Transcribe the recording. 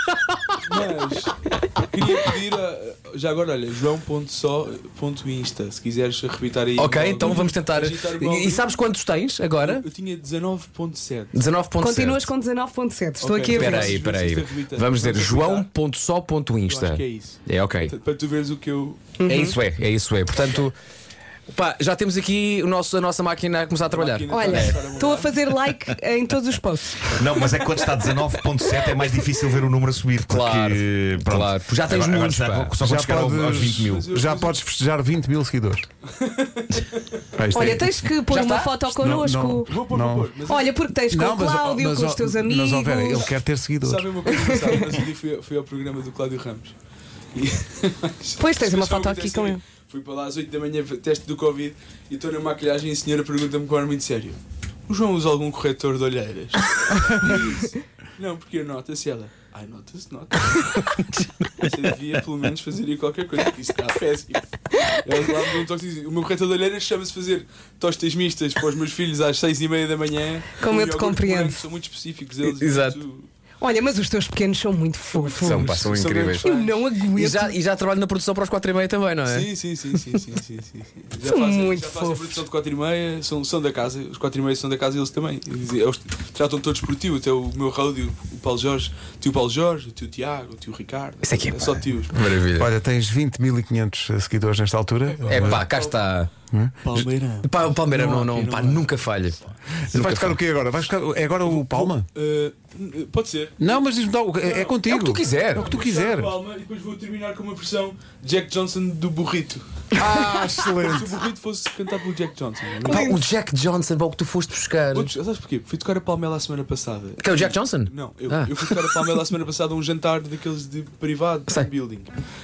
Mas queria pedir a, já agora, olha, joão.só.insta, se quiseres repitar aí. ah. Ok, o meu então algoritmo, vamos tentar. agitar o meu E, e sabes quantos tens agora? Eu tinha 19.7. 19.7. Continuas com 19,7. Estou Ok. aqui a ver. Espera aí, espera aí. Vamos dizer Eu acho joão.só.insta. que é isso. É ok. Uhum. Para tu veres o que eu. É isso é, é isso é. Portanto, Pá, já temos aqui o nosso, a nossa máquina a começar a trabalhar. máquina. Olha, É. estou a fazer like em todos os posts. Não, mas é que quando está 19.7 é mais difícil ver o número a subir. porque, Claro, pronto. claro. Já tens agora, muitos, agora, pá. Só Já quando chegar ao- podes- aos 20 mil. Já podes festejar 20 mil seguidores. Pá, isto Olha, é- tens que pôr Já uma está? foto Não, connosco. não, Vou pôr, não. vou pôr. Mas Olha, porque tens Não, com o mas, Cláudio, mas, com os teus mas, amigos. ó, Vera, ele quer ter seguidores. Sabe uma coisa que sabe? Mas um dia fui, fui ao programa do Cláudio Ramos. E- Pois, tens uma Mas foi foto muito aqui a com sério. ele. Fui para lá às 8 da manhã, teste do Covid, e estou na maquilhagem e a senhora pergunta-me com ar muito sério: O João usa algum corretor de olheiras? E eu disse, Não, porque eu noto-se ela. Ai, nota-se, nota Você devia pelo menos fazer aí qualquer coisa, porque isso está péssimo. Ela lá me deu um toque e diz, O meu corretor de olheiras chama-se fazer tostas mistas para os meus filhos às 6 e meia da manhã. Como Um eu te iogurte compreendo. branco, São muito específicos eles. e Exato. muito- Olha, mas os teus pequenos são muito fofos. São, pá, são São incríveis. Eu não aguento. E já, e já trabalho na produção para os 4 e meia também, não é? Sim, sim, sim, sim, sim, sim, sim. Já São fazem, muito já fazem fofos. produção de 4 e meia, são, são da casa, os 4 e meia são da casa e eles também. Eles- eles tratam todos por ti, até o meu rádio, o Paulo Jorge, o tio Paulo Jorge, o tio Tiago, o tio Ricardo. Isso aqui é é só tios. Maravilha. Olha, tens 20.500 eh, seguidores nesta altura. É pá, cá está. Palmeirão. Pá, o Palmeira não, não, pá, nunca falha. Vai tocar o quê agora? Vais tocar- é agora o Palma? Eh, pode ser. Não, mas diz-me, não, é, é contigo. É o que tu quiser. É o que tu Só quiser. o Palma, e depois vou terminar com uma versão Jack Johnson do burrito. Ah, excelente. Se o burrito fosse cantar pelo Jack Johnson. não é? Pá, o Jack Johnson, pá, o que tu foste buscar. Outros- Sabes porquê? Fui tocar a Palmela a semana passada. Que é o Jack Johnson? Não, eu, Ah. eu fui tocar a Palmela a semana passada a um jantar daqueles de privado, Sei. de building.